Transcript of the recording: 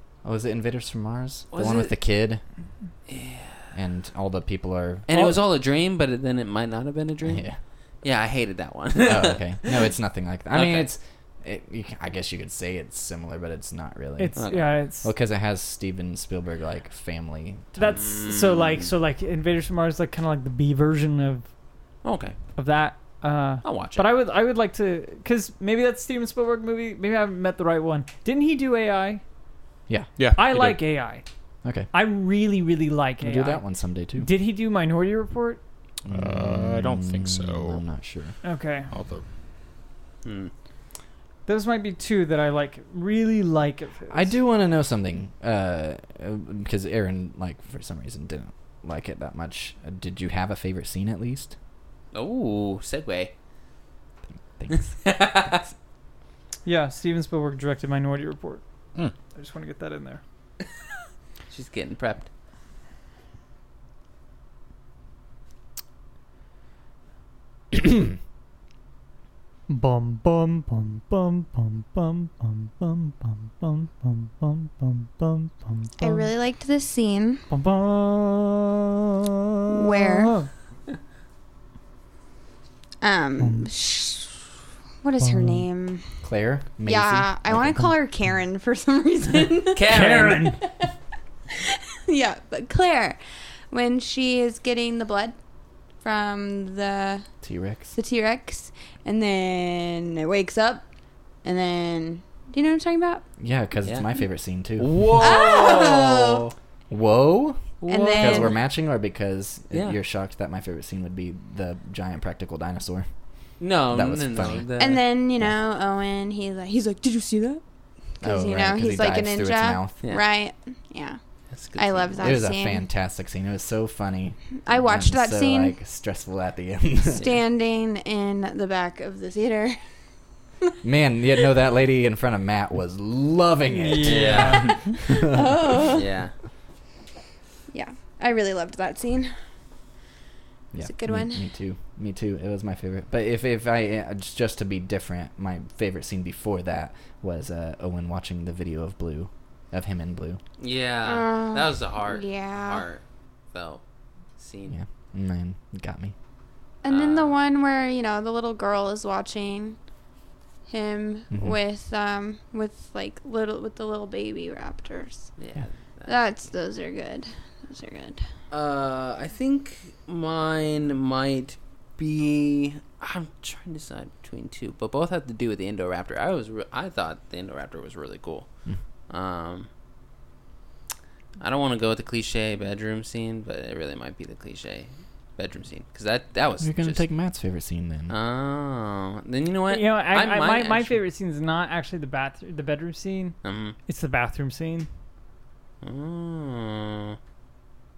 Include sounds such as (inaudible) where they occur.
Oh, is it Invaders from Mars? Was the one it- with the kid. And all the people are. And Oh. it was all a dream, but it, then it might not have been a dream. (laughs) Yeah. Yeah, I hated that one. (laughs) Oh, okay. No, it's nothing like that. I mean, Okay. it's. It, you, c- I guess you could say it's similar, but it's not really. It's Okay. yeah, it's well, because it has Steven Spielberg like family. that's so like so like Invaders from Mars like kind of like the B version of okay, of that. Uh, I'll watch it. but I would I would like to because maybe that Steven Spielberg movie maybe I haven't met the right one. Didn't he do AI? Yeah. Yeah, I you like did. AI. Okay. I really really like We'll AI. do that one someday too. Did he do Minority Report? Uh, I don't think Mm, so. I'm not sure. Okay, Although Hmm. those might be two that I like really like. Of his. I do want to know something, because Aaron, like, for some reason, didn't like it that much. Uh, did you have a favorite scene at least? Oh, segue. Thanks. Yeah, Steven Spielberg directed Minority Report. Hmm. I just want to get that in there. She's getting prepped. Bum bum bum bum bum bum bum bum bum bum bum bum bum bum bum. I really liked this scene. Bum, bum. Where? Um, sh- what is her Um, name? Claire? Maisie? Yeah, I want to call her Karen for some reason. (laughs) Karen. Karen. (laughs) yeah, but Claire, when she is getting the blood from the T Rex. the T Rex, and then it wakes up, and then do you know what I'm talking about? Yeah, because Yeah. it's my favorite scene, too. Whoa. Oh! Whoa? And Because then we're matching, or because it- Yeah. you're shocked that my favorite scene would be the giant practical dinosaur? No, That was no, no, funny. the- and then you know Owen, he's like he's like, did you see that? Because you know Oh, 'cause he's like a dives through its ninja, mouth. Yeah. right? Yeah, That's a good I scene. love that It was a scene. fantastic scene. It was so funny. I watched and that so, scene. like (laughs) stressful at the end. (laughs) standing in the back of the theater. Man, you know that lady in front of Matt was loving it. Yeah. oh. yeah. Yeah, I really loved that scene. Yeah, It's a good me- one. Me too. Me too. It was my favorite. But if if I uh, just just to be different, my favorite scene before that was uh, Owen watching the video of Blue, of him in Blue. Yeah, Uh, that was a hard, yeah. heartfelt scene. Yeah, man, it got me. And then the Uh, one where you know the little girl is watching him Mm-hmm. Mhm. with um with like little with the little baby raptors. Yeah. That's those are good. Those are good. Uh, I think mine might be. I'm trying to decide between two, but both have to do with the Indoraptor. I was re- I thought the Indoraptor was really cool. Hmm. Um, I don't want to go with the cliche bedroom scene, but it really might be the cliche bedroom scene because that that was. You're gonna just- take Matt's favorite scene then. Oh, then you know what? You know, I, I, my, my actually- favorite scene is not actually the bath the bedroom scene. Um, It's the bathroom scene. oh.